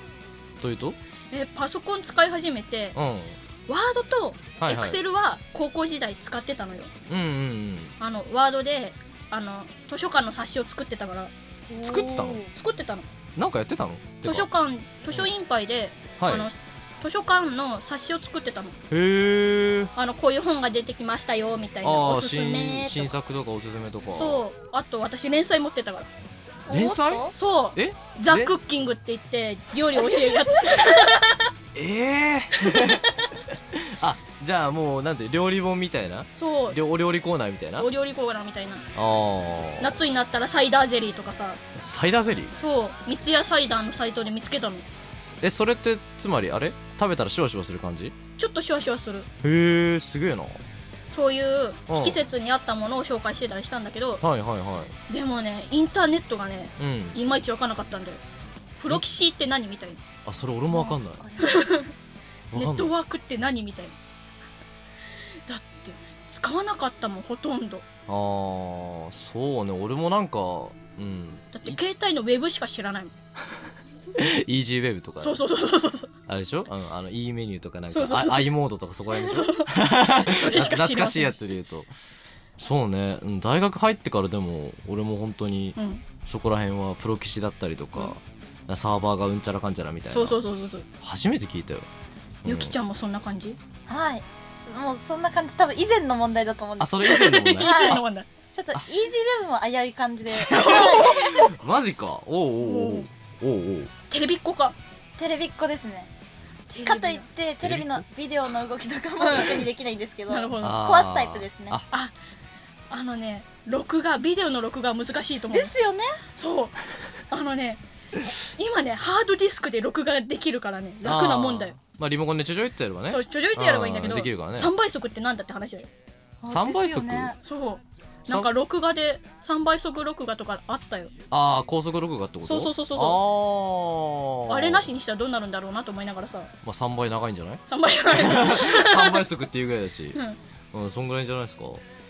というとえパソコン使い始めてうんワードとはいエはクいセルは高校時代使ってたのよ、うんうんあのワードであの図書館の冊子を作ってたから作ってたの作ってたのうんなんかやってたのて図か書館図書委員会で、はいあの図書館の冊子を作ってたのへえあのこういう本が出てきましたよみたいなあおあすすめ新新とか作とかおすすめとかそうあと私連載持ってたからおー連載おっとそうえザ・でクッキングって言って料理を教えるやつええ あじゃあもうなんて料理本みたいなそう料お料理コーナーみたいなあお料理コーナーみたいなあ夏になったらサイダーゼリーとかさサイダーゼリーそう三ツ矢サイダーのサイトで見つけたのえそれってつまりあれ食べたらシュワシュワする感じちょっとシュワシュワするへえすげえなはそういううん季節に合ったものを紹介してたりしたんだけどいはいはでもねインターネットがねいうんいまいち分かんなかったんだよプロキシーって何みたいあそれ俺もわかんないなわネかッんなトいワークって何みたいなだ って使わなかったもんほとんどあーそうね俺もなんかうんだって携帯のウェブしか知らないもんイージーウェブとかそうそうそうそうそうそうあれでしょ、うん、あの E メニューとかなんかそうそうそうあ i モードとかそこら辺でしょそれしか知りません懐かしいやつで言うとそうね、うん、大学入ってからでも俺も本当にうんそこら辺はプロ棋士だったりとか、サーバーがうんちゃらかんちゃらみたいなそうそうそうそうそう初めて聞いたよ、うゆきちゃんもそんな感じはいもうそんな感じ多分以前の問題だと思うんであすそれ以前の問題 はいそうなんだちょっとイージーウェブも危うい感じで マジかおうおうおうおうおうテレビっ子かテレビっ子ですねかといってテレビのビデオの動きとかも特にできないんですけどなるほどあー壊すタイプですねあああのね録画ビデオの録画は難しいと思うですよねそうあのね今ねハードディスクで録画できるからね楽なもんだよあーまあリモコンでちょちょいってやればねそうちょちょいとやればいいんだけどあーできるからね3倍速ってなんだって話だよ三倍速ですよねそうなんか録画で3倍速録画とかあったよああ高速録画ってことそうそうそうそうあーあれなしにしたらどうなるんだろうなと思いながらさまあ3倍長いん じゃない3倍速3倍速っていうぐらいだしうんうんそんぐらいじゃないですか